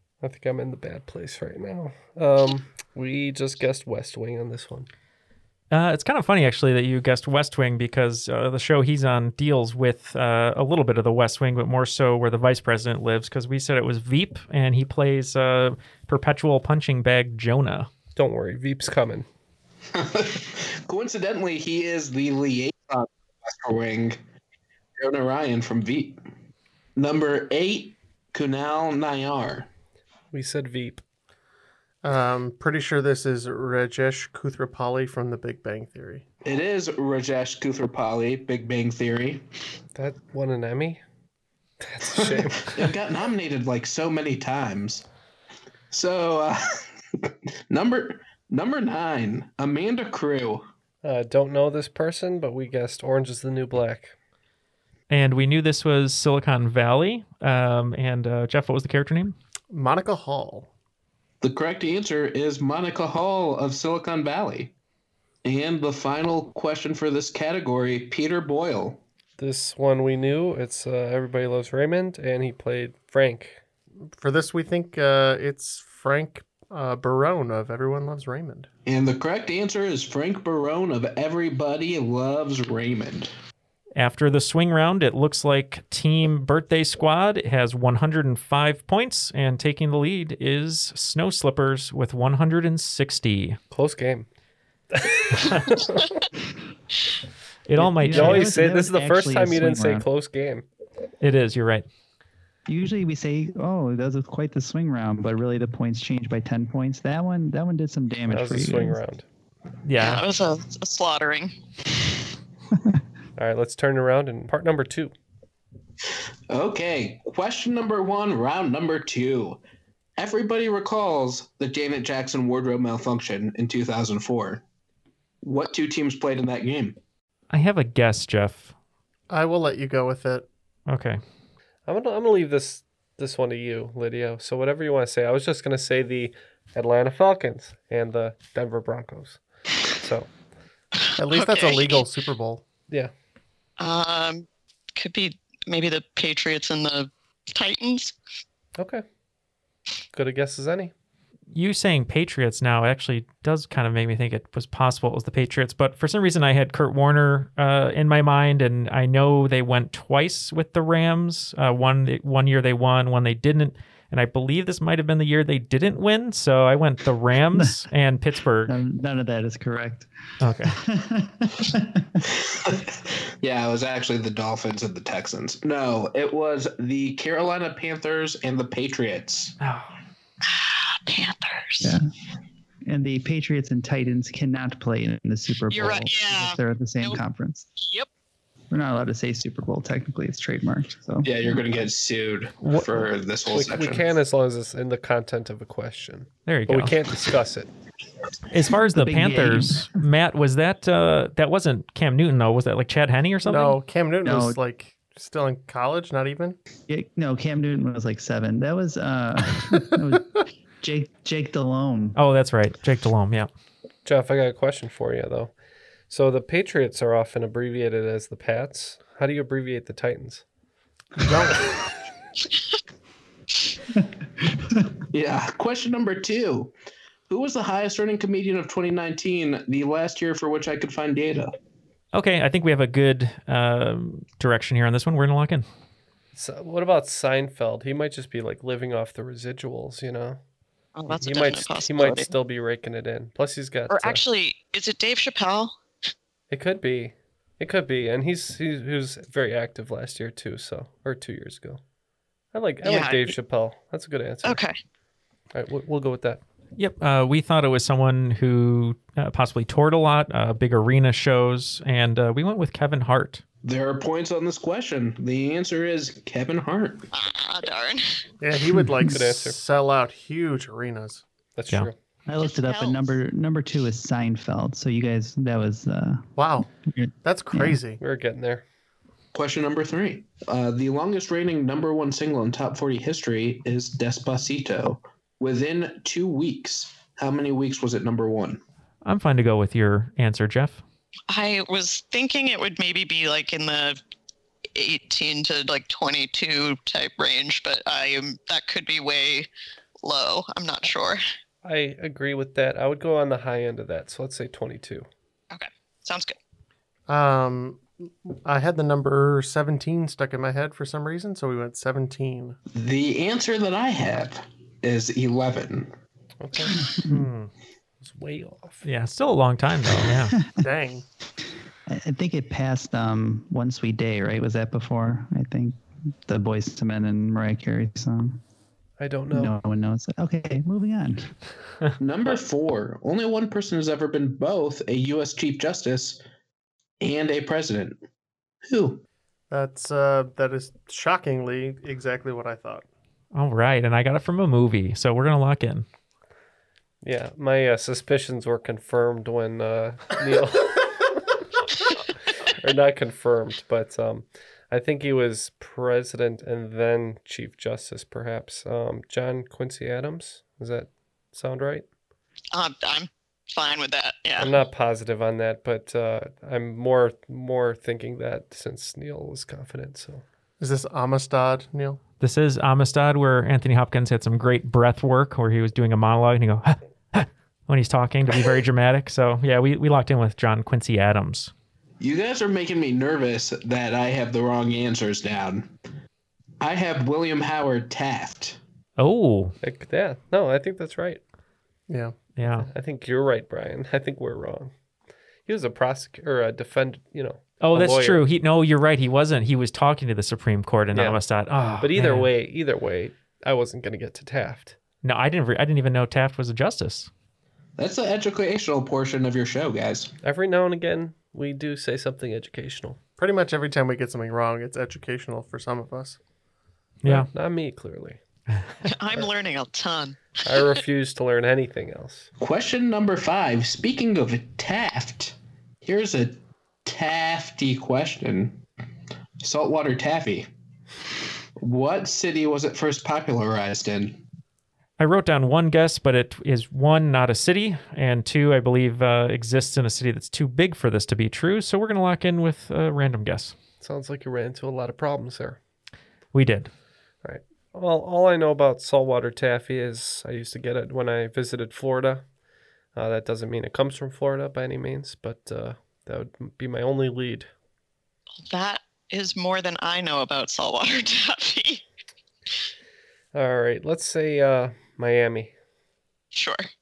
I think I'm in the bad place right now. Um, we just guessed West Wing on this one. Uh, it's kind of funny actually that you guessed West Wing because uh, the show he's on deals with uh, a little bit of the West Wing, but more so where the vice president lives. Because we said it was Veep, and he plays uh, perpetual punching bag Jonah. Don't worry, Veep's coming. Coincidentally, he is the liaison of the West Wing, Jonah Ryan from Veep. Number eight, Kunal Nayar. We said Veep. Um, pretty sure this is Rajesh Kuthrapali from The Big Bang Theory. It is Rajesh Kuthrapali, Big Bang Theory. That won an Emmy. That's a shame. it got nominated like so many times. So uh, number number nine, Amanda Crew. Uh, don't know this person, but we guessed Orange is the New Black. And we knew this was Silicon Valley. Um, and uh, Jeff, what was the character name? Monica Hall. The correct answer is Monica Hall of Silicon Valley. And the final question for this category, Peter Boyle. This one we knew. It's uh, Everybody Loves Raymond, and he played Frank. For this, we think uh, it's Frank uh, Barone of Everyone Loves Raymond. And the correct answer is Frank Barone of Everybody Loves Raymond. After the swing round, it looks like Team Birthday Squad has 105 points, and taking the lead is Snow Slippers with 160. Close game. It all might You always change. say this is the first time you didn't say close game. It is. You're right. Usually we say, "Oh, that was quite the swing round," but really the points changed by ten points. That one, that one did some damage That was for a you. swing guys. round. Yeah. That was a, a slaughtering. All right, let's turn around and part number two. Okay, question number one, round number two. Everybody recalls the Janet Jackson wardrobe malfunction in 2004. What two teams played in that game? I have a guess, Jeff. I will let you go with it. Okay. I'm gonna, I'm gonna leave this this one to you, Lydia. So whatever you want to say. I was just gonna say the Atlanta Falcons and the Denver Broncos. So At least that's Okay. a legal Super Bowl. yeah, Um, could be maybe the Patriots and the Titans. okay, good a guess as any. You saying Patriots now actually does kind of make me think it was possible it was the Patriots, but for some reason I had Kurt Warner uh, in my mind, and I know they went twice with the Rams. Uh, one one year they won, one they didn't, and I believe this might have been the year they didn't win. So I went the Rams and Pittsburgh. None, none of that is correct. Okay. Yeah, it was actually the Dolphins and the Texans. No, it was the Carolina Panthers and the Patriots. Oh. Panthers. Yeah. And the Patriots and Titans cannot play in the Super Bowl. You're right, yeah. because They're at the same conference. Yep. We're not allowed to say Super Bowl. Technically, it's trademarked. So Yeah, you're going to get sued What- for this whole we, we section. can as long as it's in the content of a question. There you go. but we can't discuss it. As far as the, The big Panthers, Matt, was that uh, that wasn't Cam Newton though? Was that like Chad Henney or something? No, Cam Newton No. was like still in college, not even. Yeah, no, Cam Newton was like seven. That was uh, that was Jake Jake Delhomme. Oh, that's right, Jake Delhomme. Yeah. Jeff, I got a question for you though. So the Patriots are often abbreviated as the Pats. How do you abbreviate the Titans? Yeah. Question number two Who was the highest earning comedian of 2019, the last year for which I could find data? Okay, I think we have a good um, direction here on this one. We're gonna lock in. So what about Seinfeld? He might just be like living off the residuals, you know. Oh, that's a he might definite st- he might possibility. still be raking it in. Plus he's got Or uh, actually, is it Dave Chappelle? it could be it could be and he's he, he was very active last year too, so or 2 years ago. I like I Yeah. like Dave Chappelle. That's a good answer. Okay. All right, we'll, we'll go with that. Yep. Uh, we thought it was someone who uh, possibly toured a lot, uh, big arena shows, and uh, we went with Kevin Hart. There are points on this question. The answer is Kevin Hart. Ah, darn. Yeah, he would like Good answer. sell out huge arenas. That's Yeah. true. I looked it up, Hells. and number number two is Seinfeld. So you guys, that was uh, Wow, Weird. that's crazy. We're getting there. Question number three. Uh, the longest reigning number one single in top 40 history is Despacito. Within two weeks, how many weeks was it number one? I'm fine to go with your answer, Jeff. I was thinking it would maybe be like in the 18 to like 22 type range, but I am that could be way low. I'm not sure. I agree with that. I would go on the high end of that. So let's say 22. Okay. Sounds good. Um, I had the number 17 stuck in my head for some reason, so we went 17. The answer that I have is 11. Okay. Hmm. It's way off. Yeah, still a long time though. Yeah. Dang. I, I think it passed um, "One Sweet Day," right? Was that before? I think the Boys to Men and Mariah Carey song. I don't know. No one knows. Okay, moving on. Number four. Only one person has ever been both a U.S. Chief Justice and a president. Who? That's uh, that is shockingly exactly what I thought. All right, and I got it from a movie, so we're gonna lock in. Yeah, my uh, suspicions were confirmed when uh, Neil, or not confirmed, but um, I think he was president and then chief justice, perhaps. Um, John Quincy Adams. Does that sound right? Um, I'm fine with that. Yeah. I'm not positive on that, but uh, I'm more more thinking that since Neil was confident. So Is this Amistad, Neil? This is Amistad, where Anthony Hopkins had some great breath work where he was doing a monologue and he go "Huh, huh," when he's talking to be very dramatic. So yeah, we, we locked in with John Quincy Adams. You guys are making me nervous that I have the wrong answers down. I have William Howard Taft. Oh, like, yeah, no, I think that's right. Yeah. Yeah. I think you're right, Brian. I think we're wrong. He was a prosecutor, a defend, you know. Oh, a that's lawyer. true. He no, you're right. He wasn't. He was talking to the Supreme Court in Yeah. Amistad. Oh, but either man. way, either way, I wasn't going to get to Taft. no, I didn't. Re- I didn't even know Taft was a justice. That's the educational portion of your show, guys. Every now and again, we do say something educational. Pretty much every time we get something wrong, it's educational for some of us. Yeah. Not me, clearly. I'm learning a ton. I refuse to learn anything else. Question number five. Speaking of Taft, here's a Tafty question Saltwater Taffy. What city was it first popularized in? I wrote down one guess, but it is one, not a city, and two, I believe uh, exists in a city that's too big for this to be true. So we're going to lock in with a random guess. Sounds like you ran into a lot of problems there. We did. All right. Well, all I know about saltwater taffy is I used to get it when I visited Florida. Uh, that doesn't mean it comes from Florida by any means, but uh, that would be my only lead. That is more than I know about saltwater taffy. All right. Let's say uh, Miami. Sure.